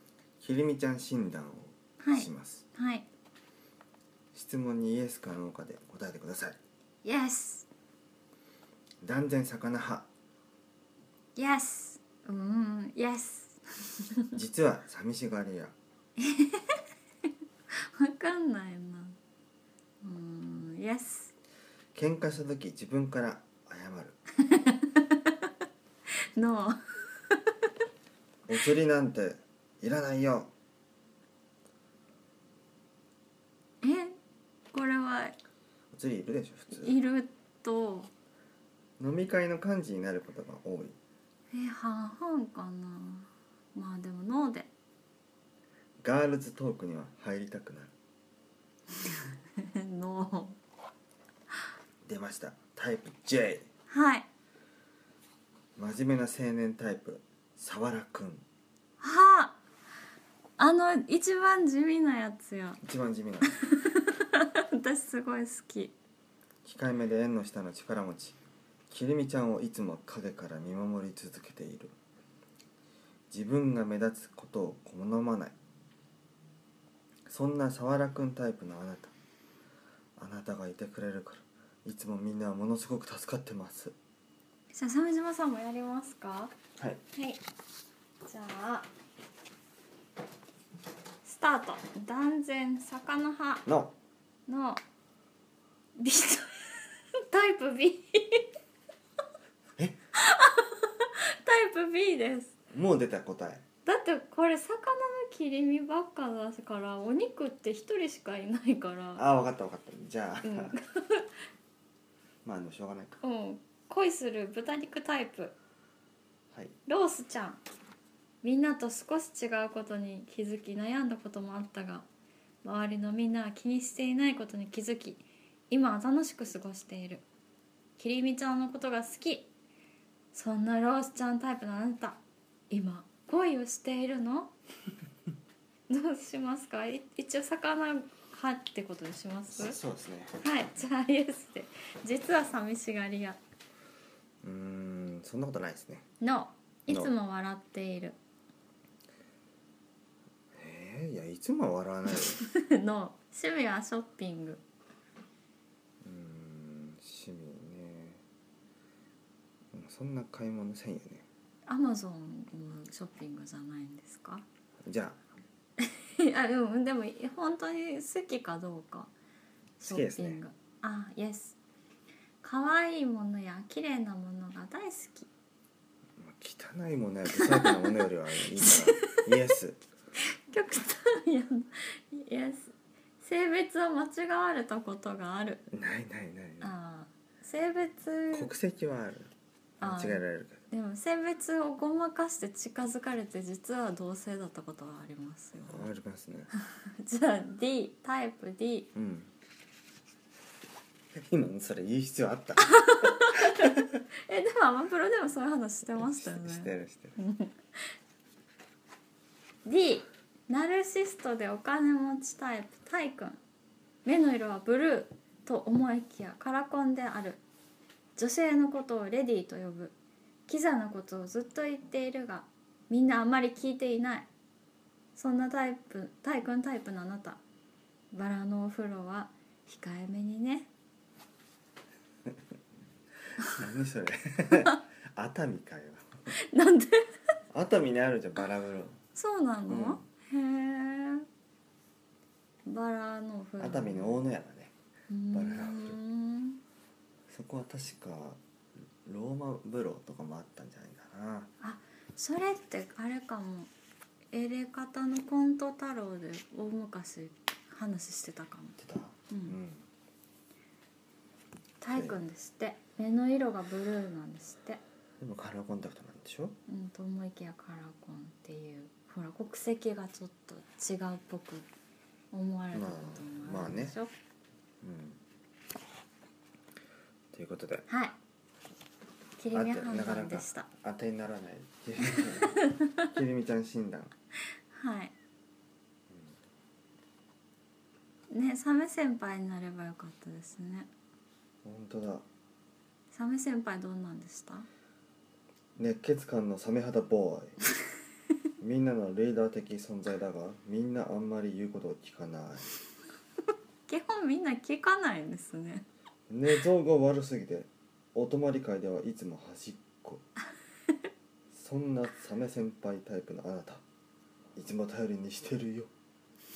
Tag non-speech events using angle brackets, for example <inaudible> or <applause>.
ひるみちゃん診断をはいします、はい質問にイエスかノーかで答えてください Yes 断然魚派 Yes うーん Yes <laughs> 実は寂しがり屋わかんないなうーん Yes 喧嘩した時自分から謝る No <laughs> お釣りなんていらないよえこれはお釣りいるでしょ普通いると飲み会の幹事になることが多いえ半々かなまあでもノー <laughs> でガールズトークには入りたくなるノ出ましたタイプ J ーはい真面目な青年タイプさわらくんはああの一番地味なやつや一番地味な <laughs> 私すごい好き控えめで縁の下の力持ちきるみちゃんをいつも陰から見守り続けている自分が目立つことを好まないそんなさわらくんタイプのあなたあなたがいてくれるからいつもみんなはものすごく助かってますじゃあ鮫島さんもやりますかはいはい。じゃあ。スタート。断然魚派のの。ビート。 <laughs> タイプ B。 <laughs> えタイプ B です。もう出た答えだってこれ魚の切り身ばっかだからお肉って一人しかいないからああ分かった分かったじゃあ、うん <laughs> まあでもしょうがないかうん恋する豚肉タイプはいロースちゃんみんなと少し違うことに気づき悩んだこともあったが周りのみんなは気にしていないことに気づき今は楽しく過ごしているきりみちゃんのことが好きそんなロースちゃんタイプのあなた今恋をしているのどうしますかい一応魚派ってことにしますはそうですねいじゃあイエスで実は寂しがり屋うーんそんなことないですねのい No つも笑っているえー、いやいつもは笑わないよの趣味はショッピングうーん趣味ねでもそんな買い物せんよねアマゾンのショッピングじゃないんですかじゃ <laughs> あでもでも本当に好きかどうかシ好ョきでッすピねング、あイエス可愛いものや綺麗なものが大好きあまあ汚いものや不細工なものよりはいいからイエス極端やなイエス性別を間違われたことがあるないないないあー性別国籍はある間あ違ーえられるけどでも性別をごまかして近づかれて実は同性だったことはありますよありますねじゃあ D タイプ D うん今のそれ言う必要あったえでもアマプロでもそういう話してましたよししねてるしてる D ナルシストでお金持ちタイプタイ君目の色はブルーと思いきやカラコンである女性のことをレディーと呼ぶキザなことをずっと言っているがみんなあまり聞いていないそんなタイプタイ君タイプのあなたバラのお風呂は控えめにね <laughs> 何それ <laughs> 熱海かよなんで熱海にあるじゃんバラ風そうなの、へえバラのお風呂呂熱海の大野屋だねバラのお風呂うーんそこは確かローマ風呂とかもあったんじゃないかなそれってあれかもエレカタのコント太郎で大昔話してたかも言ってたううんんタイ君ですって目の色がブルーなんですってでもカラーコンタクトなんでしょうんと思いきやカラコンっていうほら国籍がちょっと違うっぽく思われたこともあるでしょ、うんということではい切りあ目て判なかな断かでした当てにならないきりみちゃん診断はいねサメ先輩になればよかったですね本当だサメ先輩どんなんでした熱血感のサメ肌ボーイなのレーダー的存在だがみんなあんまり言うことを聞かない基本みんな聞かないんですね <laughs> 寝相が悪すぎてお泊まり会ではいつも端っこそんなサメ先輩タイプのあなたいつも頼りにしてるよ